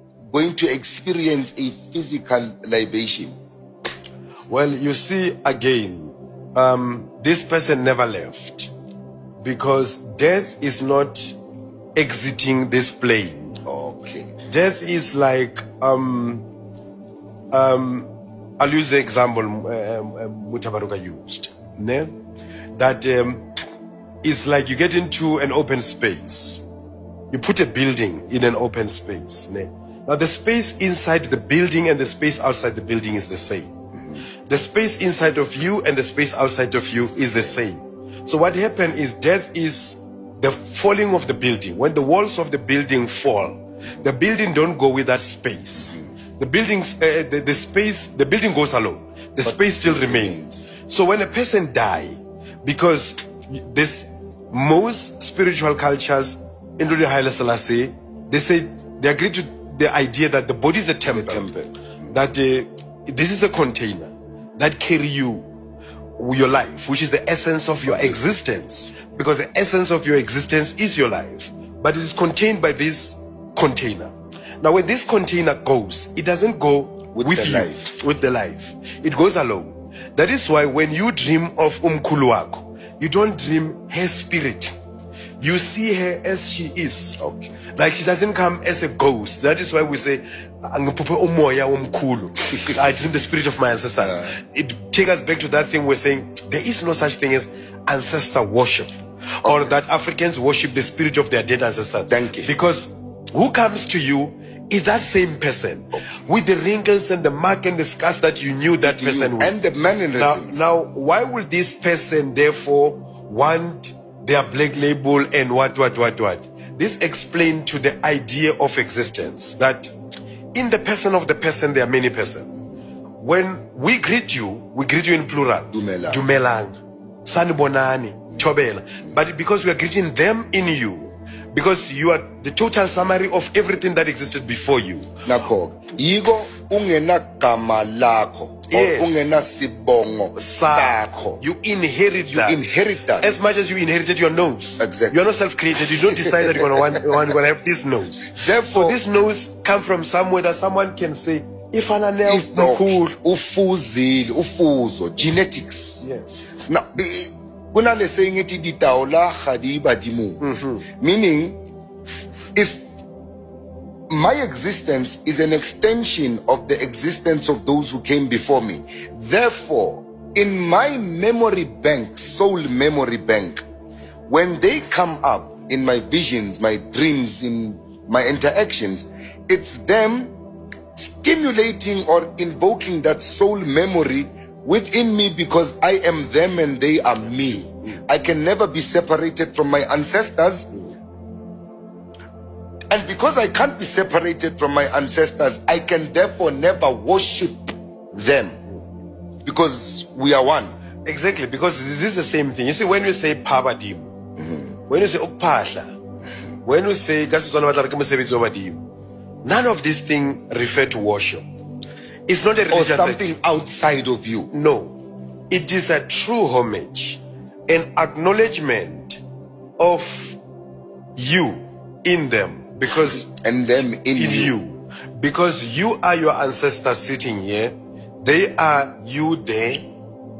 going to experience a physical libation? Well, you see, again, um, this person never left because death is not exiting this plane. Okay. Death is like, um, um, I'll use the example um, um, Mutabaruka used. Ne? That um, it's like you get into an open space. You put a building in an open space. Ne? Now, the space inside the building and the space outside the building is the same. The space inside of you and the space outside of you is the same. So what happened is death is the falling of the building. When the walls of the building fall, the building don't go with that space. The buildings, uh, the, the space, the building goes alone. The space still remains. So when a person die, because this most spiritual cultures, including Haile Selassie, they say they agree to the idea that the body is a temple, temple. that uh, this is a container that carry you your life, which is the essence of your existence, because the essence of your existence is your life, but it is contained by this container. Now, when this container goes, it doesn't go With with, the you, life. with the life. It goes alone. That is why when you dream of umkhulu wako, you don't dream her spirit. You see her as she is. Okay. Like she doesn't come as a ghost. That is why we say, "Angiphuphe umoya womkhulu." I dream the spirit of my ancestors. It takes us back to that thing we're saying. There is no such thing as ancestor worship, or that Africans worship the spirit of their dead ancestors. Thank you. Because who comes to you is that same person with the wrinkles and the mark and the scars that you knew that person with. and the Now, mannerisms. now, why would this person therefore want their black label and what, what, what, what? This explained to the idea of existence that in the person of the person, there are many persons. When we greet you, we greet you in plural. Dumelang. Dumelang. Sanibonani. Thobela. But because we are greeting them in you, because you are the total summary of everything that existed before you. nakho yiko ungenagama lakho or Yes. ungenasibongo sakho You inherit you that. inherit that As much as you inherited your nose. Exactly. You're not self-created. You don't decide that you're gonna want, gonna have this nose. Therefore- so this nose come from somewhere that someone can say, if an If no, cool. ufuzile ufuzo genetics Yes. now eh, kunale saying ethi ditao la ga di badimong. Meaning if my existence is an extension of the existence of those who came before me therefore in my memory bank soul memory bank when they come up in my visions my dreams in my interactions it's them stimulating or invoking that soul memory within me because I am them and they are me. I can never be separated from my ancestors. And because I can't be separated from my ancestors, I can therefore never worship them because we are one. Exactly, because this is the same thing. You see, when you say Pabadim, mm-hmm. when you say Okpahla, when you say "Kasizwana batla re ke mosebetsi wa badimo," none of these things refer to worship. It's not a Or something act. outside of you. No, it is a true homage, an acknowledgement of you in them because And them in, in you. you because you are your ancestors sitting here they are you there